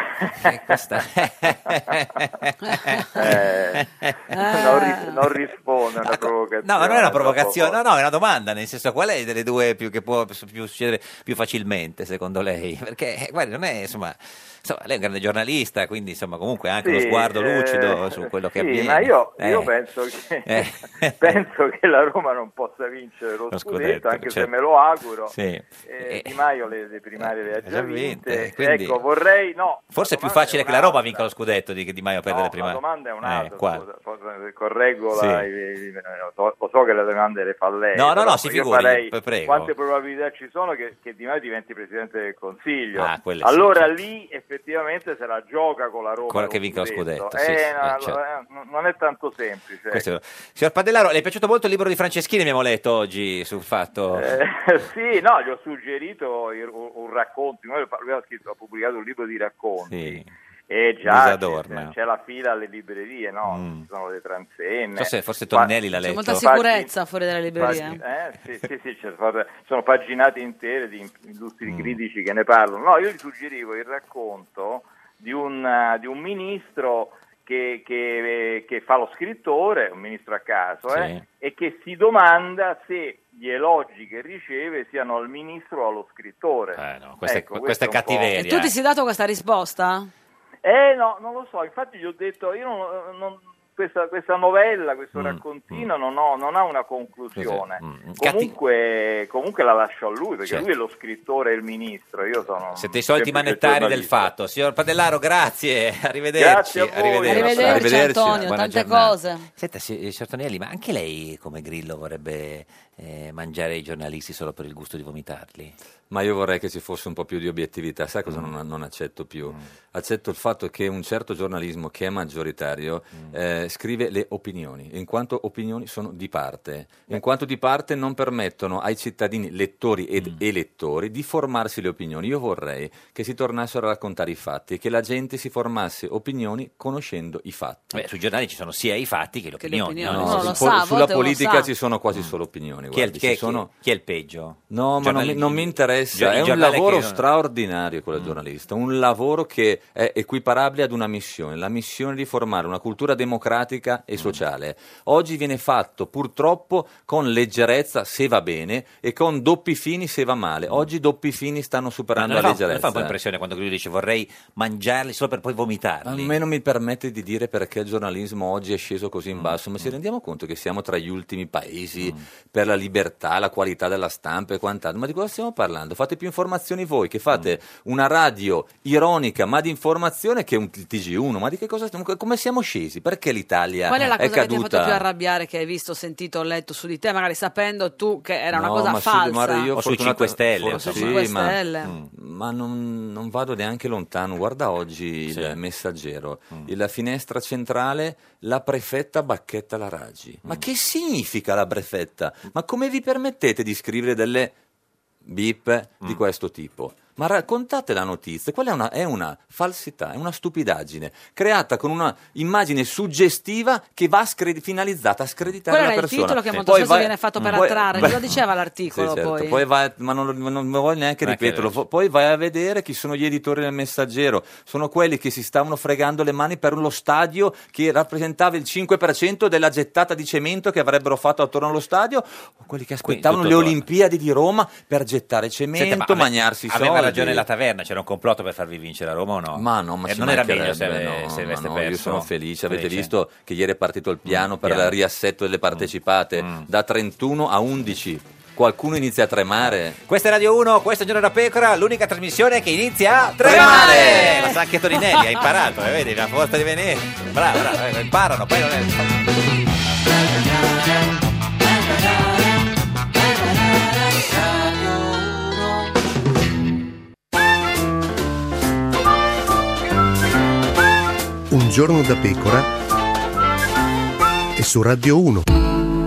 Eh, questa- Eh, non, ri- non risponde a una Ah. No, provocazione. ma non è una provocazione, no, no, è una domanda, nel senso qual è delle due più che può più succedere più facilmente secondo lei? Perché eh, guardi, non è, insomma, insomma, lei è un grande giornalista, quindi insomma, comunque ha anche Sì, lo sguardo eh, lucido su quello che sì, avviene. Ma io, io Eh, penso, che, eh. penso che la Roma non possa vincere lo, Lo scudetto, scudetto, anche se certo. me lo auguro. Sì. Eh, Di Maio le, le primarie le ha già già vinte, vinte. Eh, quindi- Ecco, vorrei... No, Forse è più facile che la Roma vinca lo scudetto di che Di Maio perda le primarie. la domanda è un'altra, Eh, quale? scusa, forse correggo Sì. la- i- i- lo so- lo so che le domande le fa lei. No, no, Eh, però no, si io figuri, farei p- prego. Quante probabilità ci sono che, che Di Maio diventi Presidente del Consiglio? Ah, quelle sì, allora certo. lì effettivamente se la gioca con la Roma. Quella che lo vinca lo scudetto, sì, Eh, sì, no, eh, certo. no, eh, non è tanto semplice. Questo è vero. Signor Padellaro, le è piaciuto molto il libro di Franceschini, abbiamo letto oggi sul fatto. Eh, sì, no, gli ho suggerito il- un, un racconto, lui ha, scritto, ha pubblicato un libro di racconti Sì. e Luisa Eh, già Adorno. c'è, c'è la fila alle librerie, no? Ci sono le transenne. Non so se forse Qua- Toninelli l'ha C'è letto. molta sicurezza fuori dalla libreria. Pag- eh, sì, sì, sì, c'è- vabbè, sono Mm. paginate intere di in- illustri critici che ne parlano. No, io gli suggerivo il racconto di un, eh, di un ministro che, che- che fa lo scrittore, un ministro a caso, Sì. eh, e che si domanda se gli elogi che riceve siano al ministro o allo scrittore. Eh, questa è- Ecco, questa è questo un po'- cattiveria. E eh. tu ti sei dato questa risposta? Eh no, non lo so, infatti gli ho detto, io non, non- questa, questa novella, questo Mm, raccontino non, ho- non ha una conclusione. Comunque, comunque la lascio a lui, perché Certo. lui è lo scrittore e il ministro, io sono... Siete i soliti semplice manettari del giornalista. Oh, fatto. Signor Padellaro, grazie, arrivederci. Grazie a voi. Arrivederci, Antonio, buona tante giornata. cose. Senta, si- signor Tonielli, ma anche lei come grillo vorrebbe eh, mangiare i giornalisti solo per il gusto di vomitarli? Ma io vorrei che ci fosse un po' più di obiettività, sai Mm. cosa non, non accetto più? Accetto il fatto che un certo giornalismo che è maggioritario Mm. eh, scrive le opinioni, in quanto opinioni sono di parte, in quanto di parte non permettono ai cittadini lettori ed Mm. elettori di formarsi le opinioni. Io vorrei che si tornassero a raccontare i fatti e che la gente si formasse opinioni conoscendo i fatti. Beh, sui giornali ci sono sia i fatti che le Che le opinioni, opinioni. no? No, Uno lo sul- sa, a sulla volte uno politica sa. ci sono quasi solo opinioni. Chi è, il- guardi, chi ci è- sono- chi è il peggio? No, ma non mi, Giornali- non mi interessa. Gio- È un giornale che- Mm. lavoro straordinario quello del giornalista, un lavoro che è equiparabile ad una missione, la missione di formare una cultura democratica Mm. e sociale. Oggi viene fatto purtroppo con leggerezza se va bene e con doppi fini se va male. Oggi doppi fini stanno Mm. Ma superando non la fa, non fa leggerezza. un po' impressione quando lui dice vorrei mangiarli solo per poi vomitarli. A me non mi permette di dire perché il giornalismo oggi è sceso così Mm, in basso, ma ci rendiamo conto che siamo tra gli ultimi paesi per la libertà, la qualità della stampa e quant'altro. Ma di cosa stiamo parlando? Fate più informazioni voi, che fate Mm. una radio ironica ma di informazione che un t- TG1. Ma di che cosa stiamo? Come siamo scesi? Perché l'Italia Qual è la cosa che ti ha Eh, caduta? fatto più arrabbiare che hai visto, sentito o letto su di te, magari sapendo tu che era una No, cosa ma su- falsa? guarda, io O sui fortunata- 5 Stelle, forse insomma. Sui 5 ma- Stelle. Mm. Ma, non, non vado neanche lontano. Guarda oggi il messaggero, Mm. la finestra centrale, la prefetta bacchetta la Raggi. Mm. Ma che significa la prefetta? Ma come vi permettete di scrivere delle bip Mm. di questo tipo? Ma raccontate la notizia, quella è una, è una falsità, è una stupidaggine creata con una immagine suggestiva che va scredi- finalizzata a Quello screditare la era il persona. titolo che molto Poi spesso vai- viene fatto per poi- attrarre, beh- lo diceva l'articolo sì, certo. poi. vai, ma non, non- non voglio Neanche neanche ripeterlo. adesso. Fo- Poi vai a vedere chi sono gli editori del Messaggero. Sono quelli che si stavano fregando le mani per lo stadio che rappresentava il 5% della gettata di cemento che avrebbero fatto attorno allo stadio. O quelli che aspettavano tutto le torna. Olimpiadi di Roma per gettare cemento, Senta, ma ave- mangiarsi i soldi. Aveva ragione la taverna, c'era un complotto per farvi vincere a Roma o no? Ma no, ma Eh, ci non era mancherebbe, meglio se, ave- no, se ma aveste no, perso. Io sono felice, avete Felice. Mm, visto che ieri è partito il piano per piano. Mm. il riassetto delle partecipate da 31 a 11. Qualcuno inizia a tremare. Questa è Radio 1, questo è Giorno da Pecora, l'unica trasmissione che inizia a tremare! Ma sa anche Eh, Torinelli, ha imparato, eh, vedi, la forza di venire. Bravo, bravo, eh, imparano, poi non è... Un giorno da pecora e su Radio 1.